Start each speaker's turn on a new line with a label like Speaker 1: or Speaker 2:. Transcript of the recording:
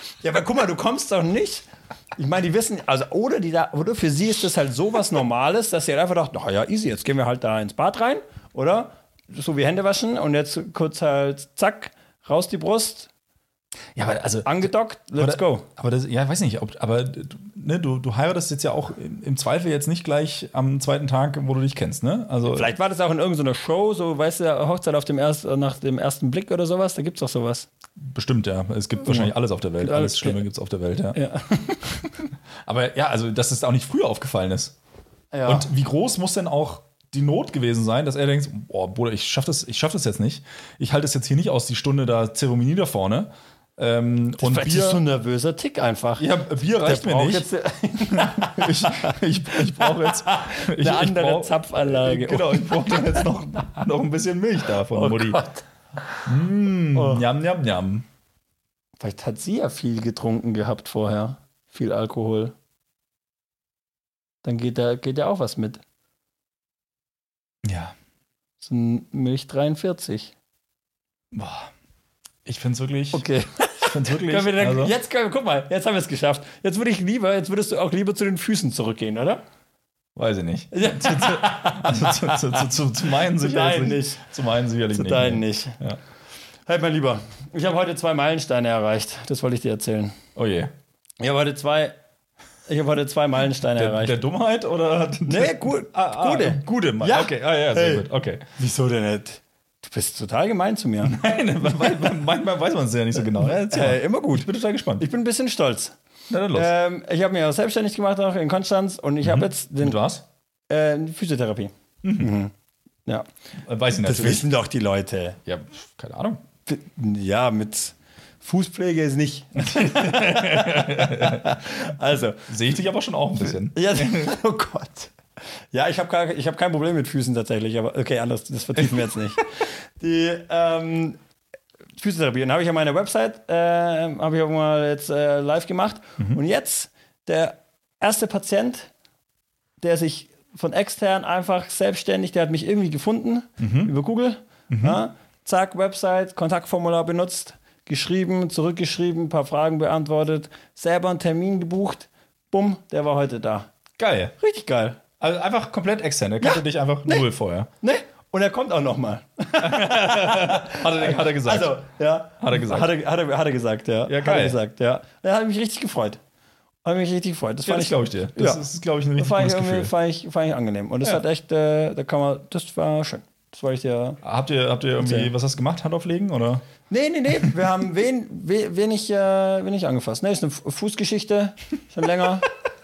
Speaker 1: ja, aber guck mal, du kommst doch nicht. Ich meine, die wissen, also oder die da, oder für sie ist das halt sowas Normales, dass sie halt einfach dachten, naja, easy, jetzt gehen wir halt da ins Bad rein, oder? So wie Hände waschen und jetzt kurz halt zack, raus die Brust,
Speaker 2: ja, aber also.
Speaker 1: angedockt, let's
Speaker 2: aber,
Speaker 1: go.
Speaker 2: Aber das, ja, ich weiß nicht, ob, aber du- ne, du, du heiratest jetzt ja auch im im Zweifel jetzt nicht gleich am zweiten Tag, wo du dich kennst, ne? Also,
Speaker 1: Vielleicht war das auch in irgendeiner Show, so, weißt du, Hochzeit auf dem erst, nach dem ersten Blick oder sowas, da gibt's doch sowas.
Speaker 2: bestimmt, ja. Es gibt wahrscheinlich alles auf der Welt.
Speaker 1: Gibt
Speaker 2: Alles
Speaker 1: alles,
Speaker 2: Schlimme
Speaker 1: ja.
Speaker 2: gibt es auf der Welt, ja.
Speaker 1: Ja.
Speaker 2: Aber ja, also, dass es auch nicht früher aufgefallen ist.
Speaker 1: Ja.
Speaker 2: Und wie groß muss denn auch die Not gewesen sein, dass er denkt, boah, Bruder, ich schaff das, ich schaff das jetzt nicht. Ich halte es jetzt hier nicht aus, die Stunde da Zeremonie da vorne. Ähm, und
Speaker 1: Vielleicht ist es so
Speaker 2: Bier,
Speaker 1: ein nervöser Tick einfach.
Speaker 2: ja, Bier reicht mir
Speaker 1: braucht
Speaker 2: nicht.
Speaker 1: jetzt
Speaker 2: ich ich, ich brauche jetzt ich,
Speaker 1: eine andere
Speaker 2: ich brauch,
Speaker 1: Zapfanlage.
Speaker 2: Genau, ich brauche dann jetzt noch, noch ein bisschen Milch davon,
Speaker 1: Oh
Speaker 2: Mutti. Mm,
Speaker 1: Gott. Oh.
Speaker 2: Njam, njam, njam.
Speaker 1: Vielleicht hat sie ja viel getrunken gehabt vorher. Viel Alkohol. Dann geht da, geht ja auch was mit.
Speaker 2: Ja,
Speaker 1: So ein Milch 43.
Speaker 2: boah. Ich find's wirklich,
Speaker 1: Okay.
Speaker 2: ich find's wirklich,
Speaker 1: Können wir dann,
Speaker 2: also,
Speaker 1: jetzt können wir, guck mal, jetzt haben wir es geschafft. Jetzt würde ich lieber, jetzt würdest du auch lieber zu den Füßen zurückgehen, oder?
Speaker 2: weiß ich nicht.
Speaker 1: Ja.
Speaker 2: Zu, zu, also zu, zu, zu, zu, zu meinen sicherlich
Speaker 1: deinen nicht.
Speaker 2: Zu meinen sicherlich
Speaker 1: Zu
Speaker 2: nicht.
Speaker 1: deinen
Speaker 2: nee.
Speaker 1: nicht.
Speaker 2: Ja.
Speaker 1: Halt mal lieber. Ich habe heute zwei Meilensteine erreicht. Das wollte ich dir erzählen.
Speaker 2: Oh je.
Speaker 1: Ich habe heute zwei, ich habe heute zwei Meilensteine
Speaker 2: Der,
Speaker 1: erreicht.
Speaker 2: der Dummheit oder?
Speaker 1: Nee, gut,
Speaker 2: Ah, ah,
Speaker 1: gute.
Speaker 2: Gute, Mann.
Speaker 1: Ja.
Speaker 2: Okay, ah, ja, sehr
Speaker 1: Hey.
Speaker 2: gut. Okay.
Speaker 1: Wieso denn nicht? Du bist total gemein zu mir.
Speaker 2: Nein, manchmal weiß man es ja nicht so genau. Ja, erzähl mal.
Speaker 1: Äh, immer gut.
Speaker 2: Ich bin total gespannt.
Speaker 1: Ich bin ein bisschen stolz.
Speaker 2: Na dann los. Mhm.
Speaker 1: Ähm, ich habe mich auch selbstständig gemacht auch in Konstanz und ich habe jetzt den
Speaker 2: Mit was?
Speaker 1: äh, Physiotherapie. Mhm. Ja.
Speaker 2: Weiß ich
Speaker 1: Das
Speaker 2: natürlich.
Speaker 1: wissen doch die Leute.
Speaker 2: Ja, pf, keine Ahnung.
Speaker 1: Ja, mit Fußpflege ist nicht. also,
Speaker 2: Sehe ich dich aber schon auch ein bisschen.
Speaker 1: ja, oh Gott. Ja, ich habe ich hab kein Problem mit Füßen tatsächlich, aber okay, anders, das vertiefen wir jetzt nicht. Die ähm, Physiotherapie, und habe ich auf meiner Website, äh, habe ich auch mal jetzt äh, live gemacht. Und jetzt der erste Patient, der sich von extern einfach selbstständig, der hat mich irgendwie gefunden
Speaker 2: Mhm.
Speaker 1: über Google. Ja, zack, Website, Kontaktformular benutzt, geschrieben, zurückgeschrieben, ein paar Fragen beantwortet, selber einen Termin gebucht. Bumm, der war heute da.
Speaker 2: Geil.
Speaker 1: Richtig geil.
Speaker 2: Also einfach komplett extern. Er kannte dich einfach null vorher.
Speaker 1: Ne? Und er kommt auch nochmal.
Speaker 2: Hat er, hat er gesagt.
Speaker 1: Also, ja.
Speaker 2: Hat er gesagt.
Speaker 1: Hat er, hat er, hat er gesagt, ja.
Speaker 2: Ja,
Speaker 1: Hat
Speaker 2: geil.
Speaker 1: er gesagt, ja. Er hat mich richtig gefreut. Hat mich richtig gefreut. Das
Speaker 2: ja,
Speaker 1: fand
Speaker 2: das
Speaker 1: ich,
Speaker 2: glaube ich dir. Das
Speaker 1: Ja.
Speaker 2: ist, glaube ich, ein
Speaker 1: das
Speaker 2: richtig
Speaker 1: fand
Speaker 2: gutes
Speaker 1: ich, irgendwie,
Speaker 2: Gefühl.
Speaker 1: fand ich, fand ich angenehm. Und das
Speaker 2: Ja.
Speaker 1: hat echt, äh, da kann man, das war schön. Das wollte ich dir
Speaker 2: Habt ihr, habt ihr irgendwie,
Speaker 1: Erzähl.
Speaker 2: was hast du gemacht? Hand auflegen? Oder?
Speaker 1: Nee, nee, nee. Wir haben wen, we- wenig, äh, wenig angefasst. Nee, ist eine Fu- Fußgeschichte, schon länger.